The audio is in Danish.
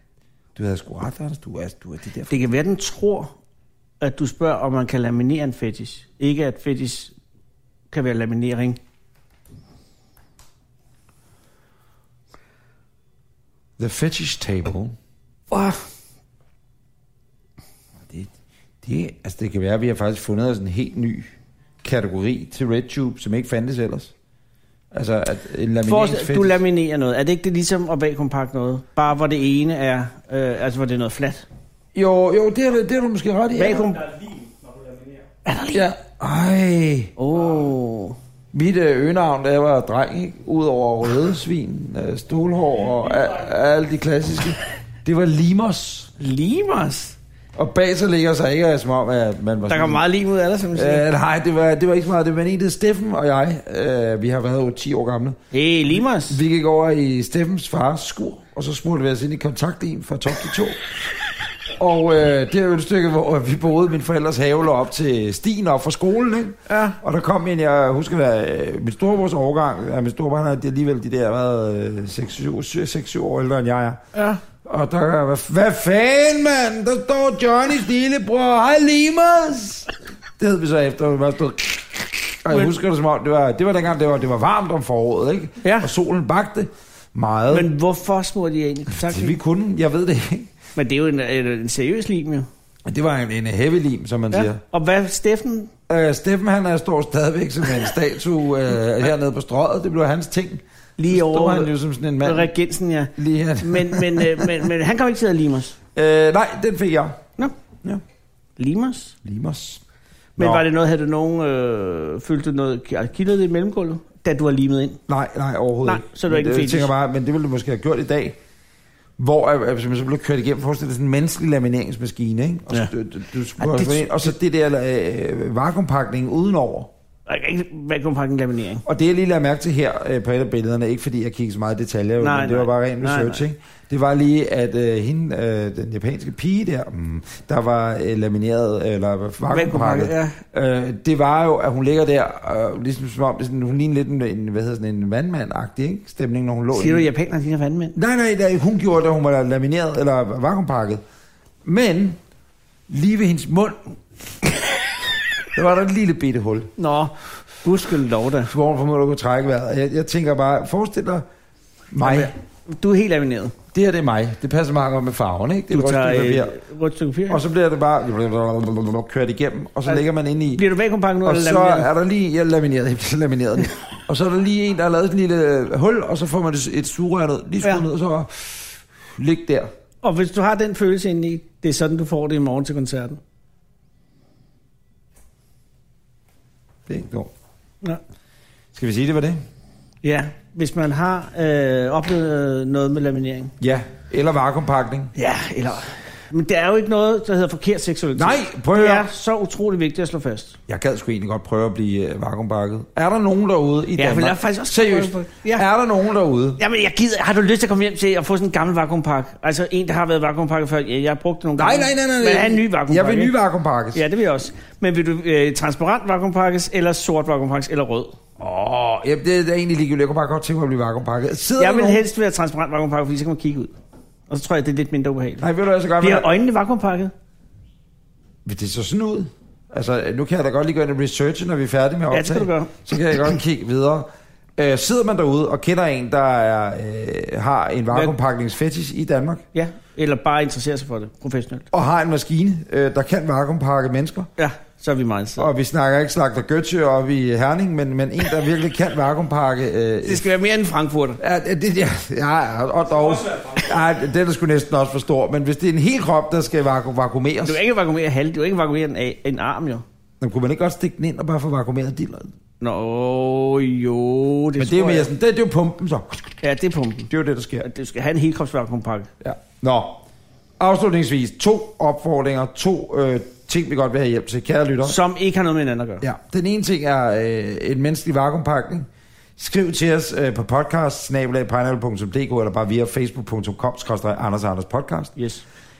Du havde sgu ret, Anders. Du er, du er det der Det kan være, den tror, at du spørger, om man kan laminere en fetish. Ikke at fetish kan være laminering. The Fetish Table. Wow. Det, det, altså det kan være, at vi har faktisk fundet os en helt ny kategori til RedTube, som ikke fandtes ellers. Altså, at en Forestil, lamineringsfetish. du laminerer noget. Er det ikke det ligesom at vakuumpakke noget? Bare hvor det ene er, øh, altså hvor det er noget fladt. jo, jo, det har, du- det har du måske ret i. Vakuum. Der er lim, når du laminerer. Ja. Ej. Åh. Oh. Mit øh, øgenavn, da jeg var dreng, ikke? udover røde svin, øh, stolhår og a- alle de klassiske, det var limos. Limers. Og bag så ligger sig ikke, som om, at man var Der sådan- kommer meget lim ud af dig, som du siger. Øh, nej, det var, det var ikke så meget. Det var en, der hed Steffen og jeg. Øh, vi har været over 10 år gamle. Hey, Limers. Vi gik over i Steffens fars skur, og så smurte vi os ind i kontakten fra top til to. Og øh, det er jo et stykke, hvor vi boede min forældres have lå op til stien op fra skolen, ikke? Ja. Og der kom en, jeg husker, der, øh, min storebrors overgang, ja, min storebror, han er alligevel de der, hvad, øh, 6-7 år ældre end jeg er. Ja. Og der hvad, hvad fanden, mand? Der står Johnnys lillebror. Hej, Limers! Det hed vi så efter, vi var stået... Og jeg Men- husker det som om, det var, det var dengang, det var, det var varmt om foråret, ikke? Ja. Og solen bagte meget. Men, Men hvorfor smurte de egentlig kontakt? det vi kunne, jeg ved det ikke. Men det er jo en, en, en seriøs lim, jo. Men Det var en, en heavy lim, som man ja. siger. Og hvad, Steffen? Øh, Steffen, han er, står stadigvæk som en statue øh, hernede på strøget. Det blev hans ting. Lige Så står over han jo som sådan en mand. Regensen, ja. Lige her. Men, men, øh, men, men han kom ikke til at Limers. Øh, nej, den fik jeg. Nå. Ja. Limers? Limers. Men Nå. Nå. var det noget, havde du nogen, øh, følte du noget, kildede det i mellemgulvet, da du var limet ind? Nej, nej, overhovedet Nej, så er du Men ikke en det- Jeg fetish. tænker bare, men det ville du måske have gjort i dag, hvor øh, øh, hvis man så blev kørt igennem, forestil dig sådan en menneskelig lamineringsmaskine, ikke? Og, så, Ja. du, du, du skulle Ej, ja, det- det, ind, og så det der øh, vakuumpakning udenover. Jeg kan ikke vakuumpakke en laminering. Og det jeg lige lader mærke til her øh, på et af billederne, ikke fordi jeg kiggede så meget i detaljer, nej, Nej, men det nej. var bare ren Nej, research, nej. ikke? Det var lige, at øh, hende, øh, den japanske pige der, mm, der var øh, lamineret, øh, eller vakuumpakket, Vakuumpakket, ja. øh, det var jo, at hun ligger der, øh, ligesom som om, det er sådan, hun ligner lidt en, en, hvad hedder sådan, en vandmand-agtig ikke? stemning, når hun lå. Siger i- du, at japanerne ligner vandmænd? Nej, nej, det, hun gjorde det, hun var lamineret, eller vakuumpakket. Men lige ved hendes mund, Der var der et lille bitte hul. Nå, gudskelov da. Hvor man formoder at kunne trække vejret. Jeg, jeg tænker bare, forestil dig mig. Du er helt lamineret. Det her, det er mig. Det passer meget godt med farven, ikke? Det Du er et rødstykke tager papir. øh, rødt stykke papir. Og så bliver det bare kørt igennem, og så Altså, lægger man ind i. Bliver du vakuumpakken nu, Og eller så lamineret? er der lige, jeg laminerede, jeg laminerede den. Og så er der lige en, der har lavet et lille øh, hul, og så får man et, et sugerør ned, lige skruet Ja. ja. ned, og så ligge der. Og hvis du har den følelse inde i, det er sådan, du får det i morgen til koncerten. Det er ikke dumt. Ja. Skal vi sige, det var det? ja, hvis man har øh, oplevet noget med laminering. Ja. Eller vakuumpakning. Ja, eller... Men der er jo ikke noget, der hedder forkert seksualitet. Nej, prøv at Det høre. er så utrolig vigtigt at slå fast. Jeg gad sgu egentlig godt prøve at blive øh, vakuumpakket. Er der nogen derude i Ja, men Danmark? jeg er faktisk også... Seriøst, Ja. er der nogen derude? Jamen, jeg gider. Har du lyst til at komme hjem til at få sådan en gammel vakuumpakke? Altså, en, der har været vakuumpakke før. Ja, jeg har brugt det nogle Nej, gange. nej, nej, nej. Men have en ny vakuumpakke. Jeg vil ny ikke? vakuumpakkes. Ja, det vil jeg også. Men vil du øh, transparent vakuumpakkes, eller sort vakuumpakkes, eller rød? Åh, oh, det er da egentlig ligegyldigt. Jeg kunne bare godt tænke mig at blive vakuumpakket. Sidder Jeg der vil nogen? helst være transparent vakuumpakket, fordi så kan man kigge ud. Og så tror jeg, det er lidt mindre ubehageligt. Nej, ved du hvad, så gør Bliver man øjnene vakuumpakket? Vil det så sådan ud? Altså, nu kan jeg da godt lige gøre en research, når vi er færdige med Ja, optag. det skal du gøre. Så kan jeg godt kigge videre. Øh, sidder man derude og kender en, der er, øh, har en vakuumpakningsfetish i Danmark, Ja. Eller bare interesserer sig for det professionelt? og har en maskine, øh, der kan vakuumpakke mennesker, Ja, så er vi meget interesseret. og vi snakker ikke slagter Götze og vi Herning, men, men en, der virkelig kan vakuumpakke... Øh, Det skal være mere end Frankfurter. Ja, ja, det, ja, ja, og dog. Ja, den er sgu næsten også for stor, men hvis det er en hel krop, der skal vaku- vakuumeres, Du kan ikke vakuumere halv, du kan ikke vakuumere en, a- en arm, jo. så kunne man ikke godt stikke den ind og bare få vakuumeret dilleren? Men Nå, jo, det, det er jo tror mere jeg. sådan, det, det er jo pumpen så. Ja, det er pumpen. Det er jo det, der sker. At Du skal have en helkropsvakuumpakke. Ja. Nå, afslutningsvis to opfordringer, to øh, ting, vi godt vil have hjælp til, kære lytter. Som ikke har noget med hinanden at gøre. Ja. Den ene ting er øh, en menneskelig vakuumpakning. Skriv til os øh, på podcast, eller bare via facebook.com, skrøster Anders og Anders podcast. Yes.